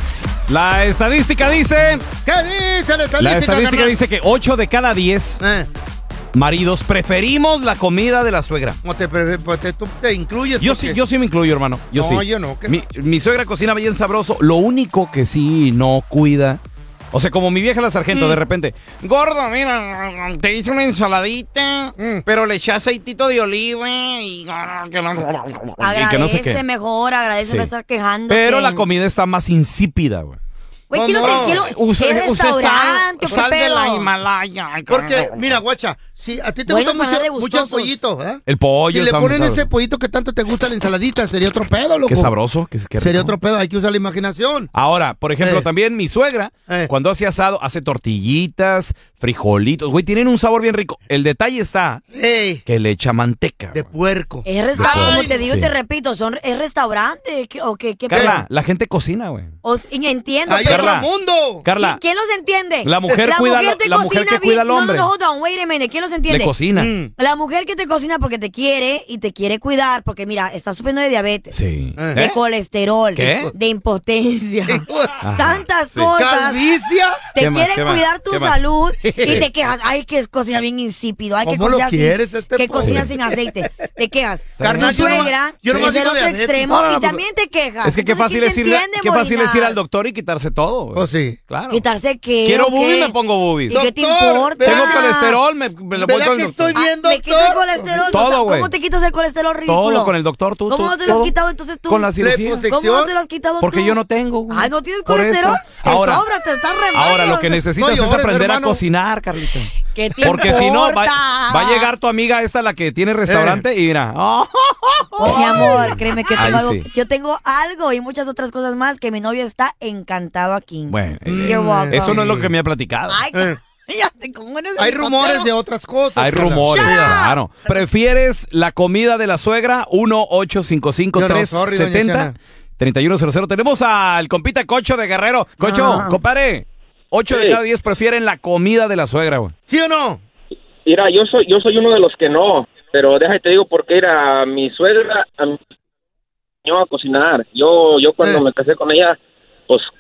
La estadística dice... ¿Qué dice la estadística? La estadística carnal? dice que 8 de cada 10 Eh, maridos preferimos la comida de la suegra. o te, pre- pues te- tú te incluyes. Yo porque- sí, yo sí me incluyo, hermano. Yo No, sí. yo no, ¿qué Mi, mi suegra cocina bien sabroso. Lo único que sí no cuida. O sea, como mi vieja la sargento, Mm. de repente. Gordo, mira, te hice una ensaladita, Mm. pero le eché aceitito de oliva y que no, y Agradece que no sé qué. mejor, agradece Sí. por estar quejando. Pero la comida está más insípida, güey. Güey, No, quiero no. tranquilo. ¿Qué restaurante? ¿Qué pedo? Himalaya. Porque, mira, guacha, si a ti te Buenos gusta para mucho, de mucho el gustosos. pollito, ¿verdad? El pollo Si le está muy ponen ese sabroso. pollito que tanto te gusta la ensaladita, sería otro pedo, loco. Qué sabroso. Qué, qué Sería rico. otro pedo, hay que usar la imaginación. Ahora, por ejemplo, Eh. también mi suegra, Eh. cuando hace asado, hace tortillitas, frijolitos. Güey, tienen un sabor bien rico. El detalle está Ey, que le echa manteca. de güey. puerco. Es restaurante, Ay, como te digo y sí. te repito, son, es restaurante. ¿qué- ¿O qué, qué Carla, pedo? la gente cocina, güey. O, sí, entiendo, ¡Hay pero. otro Carla. mundo! Carla, ¿Quién, quién los entiende? La mujer cuida al- te la mujer cocina que cuida al bien- hombre. No, no, no, hold on, wait a minute, ¿Quién los entiende? le cocina. Mm. La mujer que te cocina porque te quiere y te quiere cuidar, porque mira, está sufriendo de diabetes, Sí. Eh. de ¿Eh? colesterol, ¿Qué? de impotencia, Ajá, tantas sí. cosas. ¡Calvicia! Te ¿Qué más? quieren ¿Qué más? cuidar tu ¿Qué más? salud Sí. y te quejas. Ay, que cocina bien insípido. Ay, que ¿Cómo lo cocina sin- quieres, este Que pobre? cocina sin aceite. Te quejas. Carnal, tu yo nomás- suegra yo nomás es del digo otro diabetes. extremo No, no, no, y pues, también te quejas. Es que qué Entonces, fácil, ¿quién te es ir, entiende, qué fácil es ir molinada? al doctor y quitarse todo. güey. Pues sí. Claro. ¿Quitarse qué? Quiero o qué? boobies, me pongo ¿Y boobies. qué te Doctor, importa? ¿verdad? Tengo colesterol, me, me lo voy ¿Verdad con que el doctor. estoy bien, Ah, me quito el doctor? colesterol. Todo, o sea, güey. ¿Cómo te quitas el colesterol ridículo? Todo con el doctor, tú. ¿Cómo tú, no te lo has todo. quitado entonces tú? Con la cirugía. Reposec- ¿Cómo no te lo has quitado Porque tú? yo no tengo, güey. Ay, ¿no tienes Por eso. colesterol? Te Ahora- sobra, te estás remando. Ahora lo que necesitas No llores, es aprender hermano. a cocinar, Carlita. ¿Qué te Porque si no, va, importa? va a llegar tu amiga esta, la que Eh. tiene restaurante, y mira. oh, Oh, mi amor, créeme que Ahí tengo algo, sí. yo tengo algo y muchas otras cosas más que mi novio está encantado aquí. Bueno, eh, You're welcome. eso no es lo que me ha platicado. Ay, Eh. cállate, ¿cómo eres Hay grosero? rumores de otras cosas. Hay Carla. rumores, claro. ¿Prefieres la comida de la suegra? 1 855 370 3100 Tenemos al compita Cocho de Guerrero. Cocho, Ah. compadre. 8 de Sí. cada 10 prefieren la comida de la suegra, güey. ¿Sí o no? Mira, yo soy, yo soy uno de los que no, pero déjate te digo porque era mi suegra a mí me enseñó a cocinar. Yo, yo cuando Eh. me casé con ella, pues